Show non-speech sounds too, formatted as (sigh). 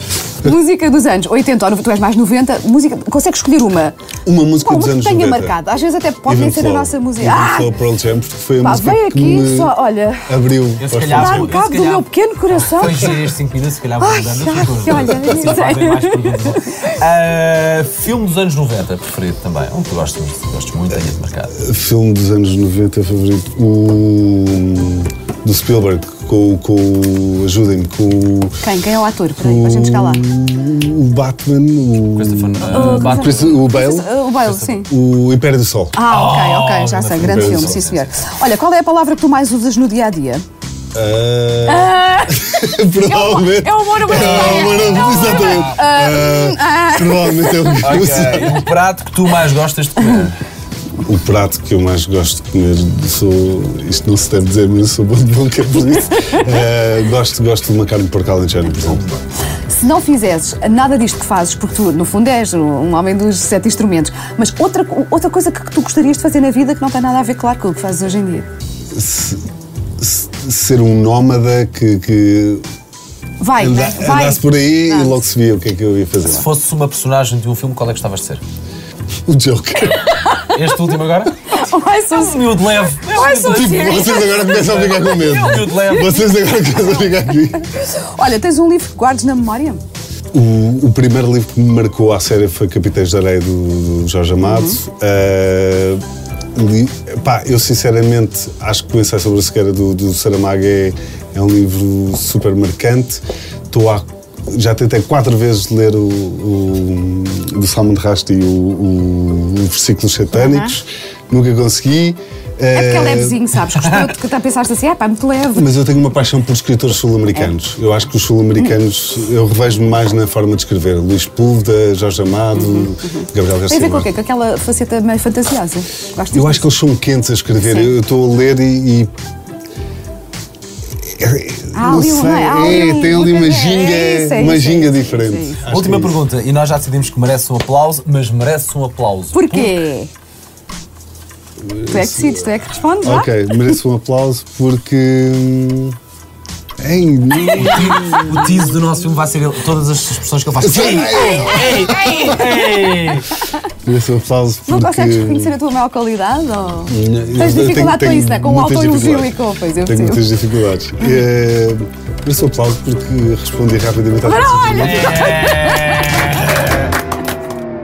Música dos anos 80, ou no- tu és mais 90, música, consegues escolher uma? Uma música Qual dos uma anos que tenha 90. marcado? Às vezes até pode nem Even ser a Flow. nossa música. Even Ah, Flow Pearl Jam, porque foi a pá, música veio que aqui, me só, olha, abriu Eu, se para os calhar, Pearl dá-me Jam. eu- se cabo do calhar- meu pequeno coração. Foi gerir estes 5 minutos, se calhar vou Ai, mudando ai, as coisas. olha, Assim isso é- fazem mais perguntas. Ah, filme dos anos 90, preferido também. Um que tu gostes muito, gostes muito, tenha-te marcado. Filme dos anos 90 favorito. O. do Spielberg, com, com o. ajudem-me, com o. Quem? Quem é o ator? Peraí, para a gente chegar lá. O Batman, o. Christopher ah, Oh, Batman. Chris- o Bale, O Bale, sim. o Império do Sol. Ah, ok, Oh, ok, já grande sei. filme. Grande Grande filme, sim, filme. senhor. Olha, qual é a palavra que tu mais usas no dia a dia? Ah, (laughs) é o humor, é o humor, (laughs) provavelmente. É o humor, é o humor. exatamente. Ah, Provavelmente é o que eu sei. Ok, O prato que tu mais gostas de comer. O prato que eu mais gosto de comer, sou, isto não se deve dizer, é (laughs) mas eu sou bom de boca por isso. Eh, gosto, gosto de uma carne de porco alentejana, por exemplo. Se se não fizesses nada disto que fazes, porque tu, no fundo, és um homem dos sete instrumentos, mas outra, outra coisa que tu gostarias de fazer na vida que não tem nada a ver, claro, com o que fazes hoje em dia. Se- se- ser um nómada que, que Vai, anda- né? vai. andasse por aí e Não. logo se via o que é que eu ia fazer Se lá. fosse uma personagem de um filme, qual é que gostavas de ser? O Joker. Este último agora? (laughs) Vai, sou Um miúdo leve. É um Ai, miúdo sou assim. leve. sim. Tipo, vocês agora começam a ficar com Eu te levo. medo. Vocês agora começam a ficar aqui. Olha, tens um livro que guardes na memória? O, o primeiro livro que me marcou à série foi Capitães da Areia do, do Jorge Amado. Uhum. Ah, li- pá, eu sinceramente acho que o ensaio sobre a cegueira do, do Saramago é, é um livro super marcante. Estou há- já tentei quatro vezes ler o, o- do Salmo de Rasti o, o, o Versículos Satânicos, nunca consegui. É porque é Ah, levezinho, sabes? Gostou-te que até pensaste assim, é pá, muito (laughs) leve. mas eu tenho uma paixão por escritores sul-americanos. Eu acho que os sul-americanos, eu revejo-me mais na forma de escrever. Luís Púlveda, Jorge Amado, Gabriel Uhum, Tem Garcia a ver com o Marques. quê? Com aquela faceta meio fantasiosa? Gostas Eu acho que eles são quentes a escrever. Sim. Eu estou a ler e. é, e- Há ali um- não é? Há ali um- tem ali uma é, ginga, é isso, é uma isso, é ginga isso, é diferente. isso, é isso. Acho Última que é isso. pergunta, e nós já decidimos que merece um aplauso, mas merece um aplauso. Porquê? Tu é que decides, tu é que respondes, vá. Ok, mereço um aplauso porque. hum, Ei, não- O tease do nosso filme vai ser ele- todas as expressões que ele faz. Sim. ei, ei, ei. mereço um aplauso porque. Não consegues reconhecer a tua maior qualidade? Ou... Eu Tens tenho- dificuldade com tenho isso, não é? Com o muitas autoelogio e dificuldades. com. Pois eu Tenho percebo. muitas dificuldades. Eh, Mereço aplauso porque respondi rapidamente à tua olha! pergunta.